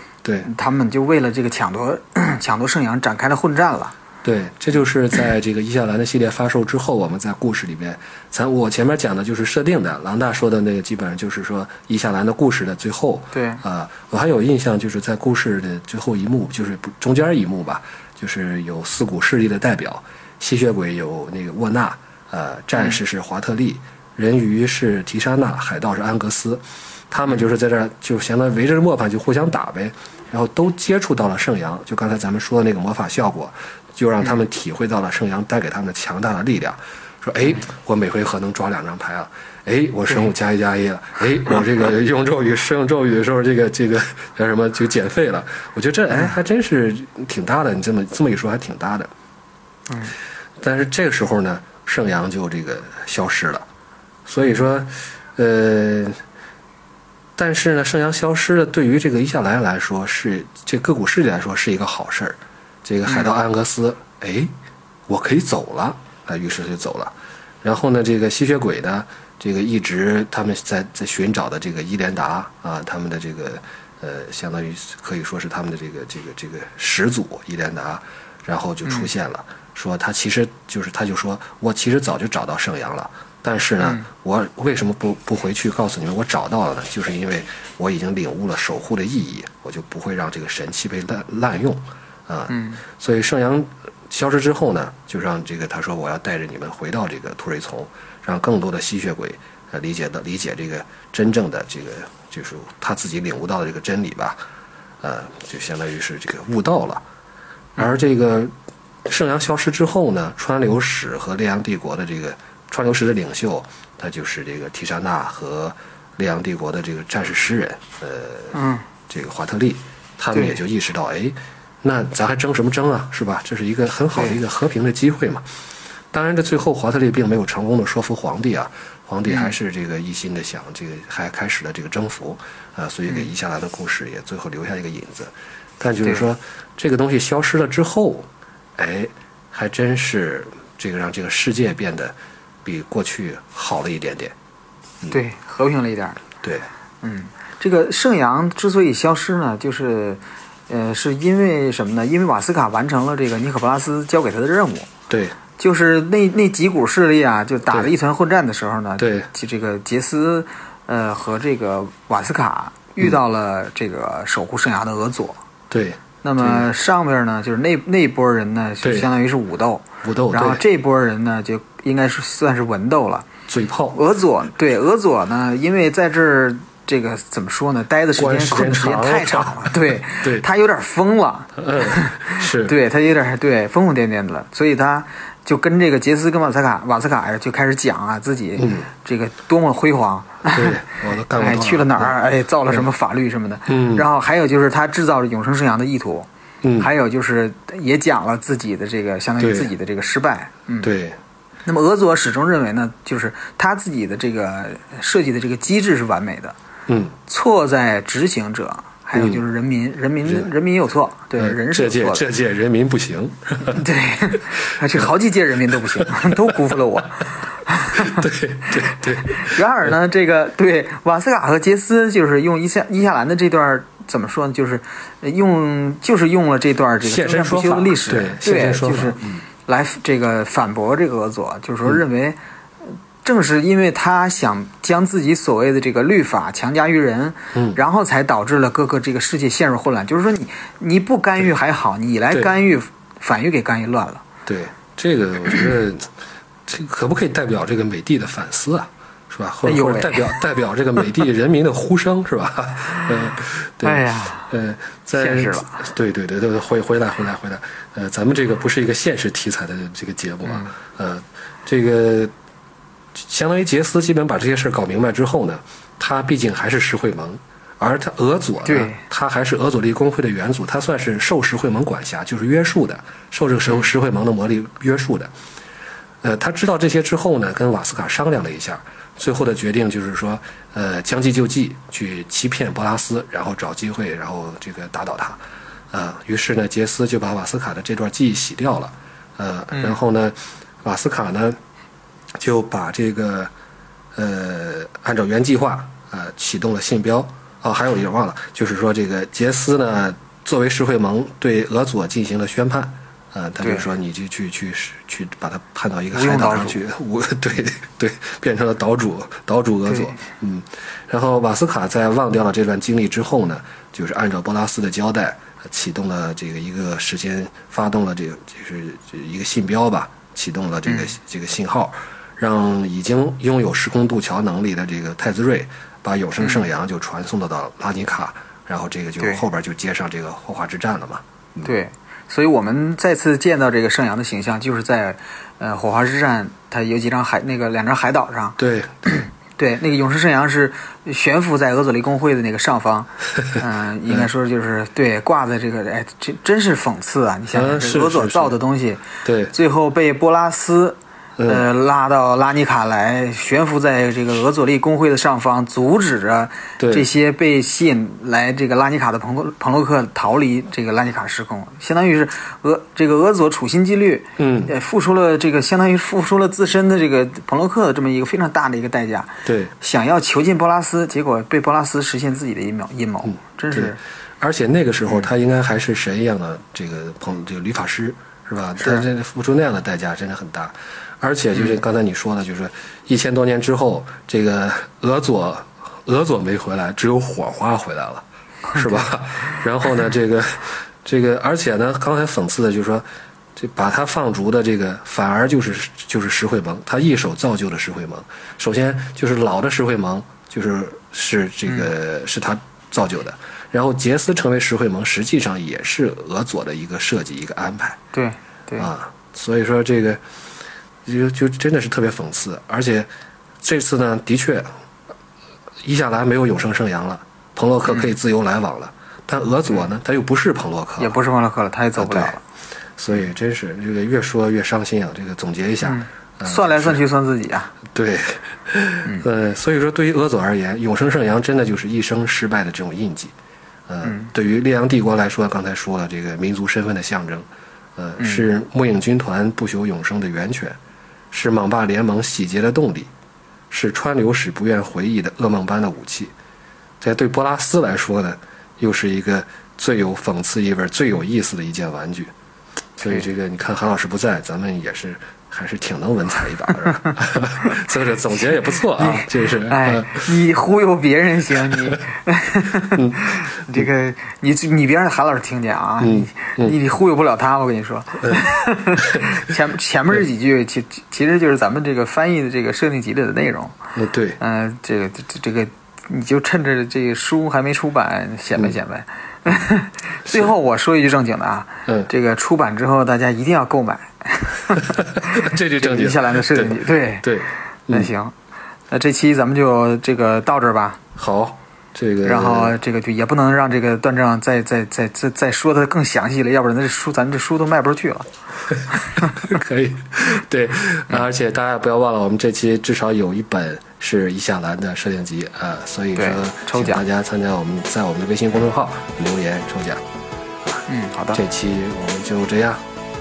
对他们就为了这个抢夺 抢夺圣阳展开了混战了。对，这就是在这个伊夏兰的系列发售之后，我们在故事里边，咱我前面讲的就是设定的，狼大说的那个基本上就是说伊夏兰的故事的最后，对啊、我还有印象就是在故事的最后一幕，就是不中间一幕吧，就是有四股势力的代表，吸血鬼有那个沃纳，呃，战士是华特利，人鱼是提莎娜，海盗是安格斯，他们就是在这儿就相当于围着磨盘就互相打呗，然后都接触到了圣阳，就刚才咱们说的那个魔法效果，就让他们体会到了圣阳带给他们的强大的力量。说，哎，我每回合能抓两张牌啊，哎，我生物加一加一了，哎，我这个用咒语使用咒语的时候，这个这个叫什么就减费了。我觉得这哎还真是挺搭的，你这么这么一说还挺搭的。嗯，但是这个时候呢，圣阳就这个消失了，所以说，呃，但是呢，圣阳消失了，对于这个伊夏兰来说是这个股势力来说是一个好事儿。这个海盗安格斯，哎，我可以走了，啊，于是就走了。然后呢，这个吸血鬼呢，这个一直他们在在寻找的这个伊莲达啊，他们的这个呃，相当于可以说是他们的这个这个这个始祖伊莲达，然后就出现了，说他其实就是他就说我其实早就找到圣阳了。但是呢，我为什么不不回去告诉你们我找到了呢？就是因为我已经领悟了守护的意义，我就不会让这个神器被滥滥用，啊，嗯所以圣阳消失之后呢，就让这个他说我要带着你们回到这个突瑞丛，让更多的吸血鬼呃理解的理解这个真正的这个就是他自己领悟到的这个真理吧，呃，就相当于是这个悟道了。而这个圣阳消失之后呢，川流史和烈阳帝国的这个川流史的领袖，他就是这个提莎娜和烈阳帝国的这个战士诗人，呃，嗯，这个华特利，他们对也就意识到，哎，那咱还争什么争啊，是吧？这是一个很好的一个和平的机会嘛。当然，这最后华特利并没有成功的说服皇帝啊，皇帝嗯还是这个一心的想这个还开始了这个征服，啊、所以嗯给伊夏兰的故事也最后留下一个引子。但就是说，这个东西消失了之后，哎，还真是这个让这个世界变得比过去好了一点点。对，和平了一点儿。对，嗯，这个圣阳之所以消失呢，就是，呃，是因为什么呢？因为瓦斯卡完成了这个尼可波拉斯交给他的任务，对，就是那那几股势力啊，就打得对一团混战的时候呢，对这这个杰斯，呃，和这个瓦斯卡遇到嗯了这个守护圣阳的俄佐。对，那么上边呢，就是那那波人呢，就对相当于是武斗，武斗，然后哦对，这波人呢，就应该是算是文斗了。嘴炮，俄佐对俄佐呢，因为在这儿这个怎么说呢，待的时间关时间困的时间长了太长了，对， 对他有点疯了，嗯，是，对他有点对疯疯癫癫的了，所以他就跟这个杰斯跟瓦斯卡瓦斯卡呀就开始讲啊自己这个多么辉煌，嗯 对，我都干过多哎少去了哪儿，哎造了什么法律什么的，嗯然后还有就是他制造了永生圣阳的意图，嗯还有就是也讲了自己的这个相当于对自己的这个失败，嗯，对，那么俄佐始终认为呢，就是他自己的这个设计的这个机制是完美的，嗯，错在执行者，还有就是人民，人民人民也有错，对，呃人是这有届错的，这届人民不行，对， 啊这好几届人民都不行，都辜负了我。对对对，然而呢，这个对瓦斯卡和杰斯就是用伊夏伊夏兰的这段怎么说呢？就是呃用就是用了这段这个现身争战不说休的法历史，对现身说就法嗯是来这个反驳这个俄佐，就是说认为。正是因为他想将自己所谓的这个律法强加于人，嗯然后才导致了各个这个世界陷入混乱。就是说你，你不干预还好，你来对干预，反又给干预乱了。对，这个我觉得，这个可不可以代表这个美帝的反思啊？是吧？或哎者呦或喂者代表 代表这个美帝人民的呼声是吧？ 嗯，对，哎呀，呃，在现实了对对对对，回回来回来回来，呃，咱们这个不是一个现实题材的这个节目啊，嗯呃，这个相当于杰斯基本把这些事儿搞明白之后呢，他毕竟还是石会盟，而他俄佐呢对，他还是俄佐利公会的元祖，他算是受石会盟管辖，就是约束的，受这个石石会盟的魔力约束的。呃，他知道这些之后呢，跟瓦斯卡商量了一下，最后的决定就是说，呃，将计就计，去欺骗博拉斯，然后找机会，然后这个打倒他。呃，于是呢，杰斯就把瓦斯卡的这段记忆洗掉了。呃，然后呢，瓦斯卡呢就把这个呃，按照原计划，呃，启动了信标。哦，还有一点忘了，就是说这个杰斯呢，作为石会盟对俄佐进行了宣判，呃，他就对说你就去去去去把他判到一个无用海岛岛上主去，无 对对，变成了岛主岛主俄佐对，嗯，然后瓦斯卡在忘掉了这段经历之后呢，就是按照波拉斯的交代，启动了这个一个时间，发动了这个就是这一个信标吧，启动了这个、这个信号，让已经拥有时空渡桥能力的这个太子睿把永生圣阳就传送到到拉尼卡，然后这个就对后边就接上这个后华之战了嘛。对，所以我们再次见到这个圣阳的形象，就是在呃火花之战，它有几张海那个两张海岛上，对，对，那个永生圣阳是悬浮在俄佐利公会的那个 上方，嗯、应该说就是对挂在这个，哎，这真是讽刺啊！你想嗯想，是这俄佐是造是的东西，对，最后被波拉斯。嗯呃，拉到拉尼卡来，悬浮在这个俄佐利公会的上方，阻止着对这些被吸引来这个拉尼卡的朋朋洛克逃离这个拉尼卡时空，相当于是俄这个俄佐处心积虑，嗯，呃，付出了这个相当于付出了自身的这个朋洛克的这么一个非常大的一个代价，对。想要囚禁波拉斯，结果被波拉斯实现自己的阴谋阴谋，真对是，而且那个时候他应该还是神一样的这个朋这个理发师是吧？但是付出那样的代价真的很大，而且就是刚才你说的，就是一千多年之后，这个俄佐俄佐没回来，只有火花回来了，是吧？ 然后呢，这个这个，而且呢，刚才讽刺的就是说。这把他放逐的这个，反而就是就是石会盟，他一手造就的石会盟。首先就是老的石会盟，就是是这个、是他造就的。然后杰斯成为石会盟，实际上也是俄佐的一个设计一个安排对对啊。所以说这个就就真的是特别讽刺，而且这次呢，的确伊夏兰没有永生圣阳了，彭洛克可以自由来往了，但俄佐呢，他又不是彭洛克了，也不是莫洛克了，他也走不了啊了，所以真是这个越说越伤心啊！这个总结一下，呃算来算去算自己啊， 对， 呃，所以说对于俄佐而言，永生圣阳真的就是一生失败的这种印记。呃，对于烈阳帝国来说，刚才说了，这个民族身份的象征，呃，是末影军团不朽永生的源泉，是莽霸联盟洗劫的动力，是川流史不愿回忆的噩梦般的武器。这对波拉斯来说呢，又是一个最有讽刺意味、最有意思的一件玩具。所以这个你看，韩老师不在，咱们也是还是挺能文采一把的，是 吧？所以这总结也不错 啊，这是哎 呃，你忽悠别人行，你嗯 这个你你别让韩老师听见啊，你你你忽悠不了他，我跟你说。嗯 前前面这几句其其实就是咱们这个翻译的这个设定集里的内容，嗯对，嗯、这个这这个你就趁着这个书还没出版显摆显摆。 最后我说一句正经的啊，嗯这个出版之后大家一定要购买。 这就正接经下来的设定集，嗯对，嗯对，那行，那这期咱们就这个到这儿吧。好，这个然后这个就也不能让这个段正再再再再再说的更详细了，要不然这书咱这书都卖不出去了。 可以，对，嗯而且大家不要忘了，我们这期至少有一本是易夏兰的设定集啊，所以说对抽请奖大家参加我们在我们的微信公众号留言抽奖。嗯，好的，这期我们就这样，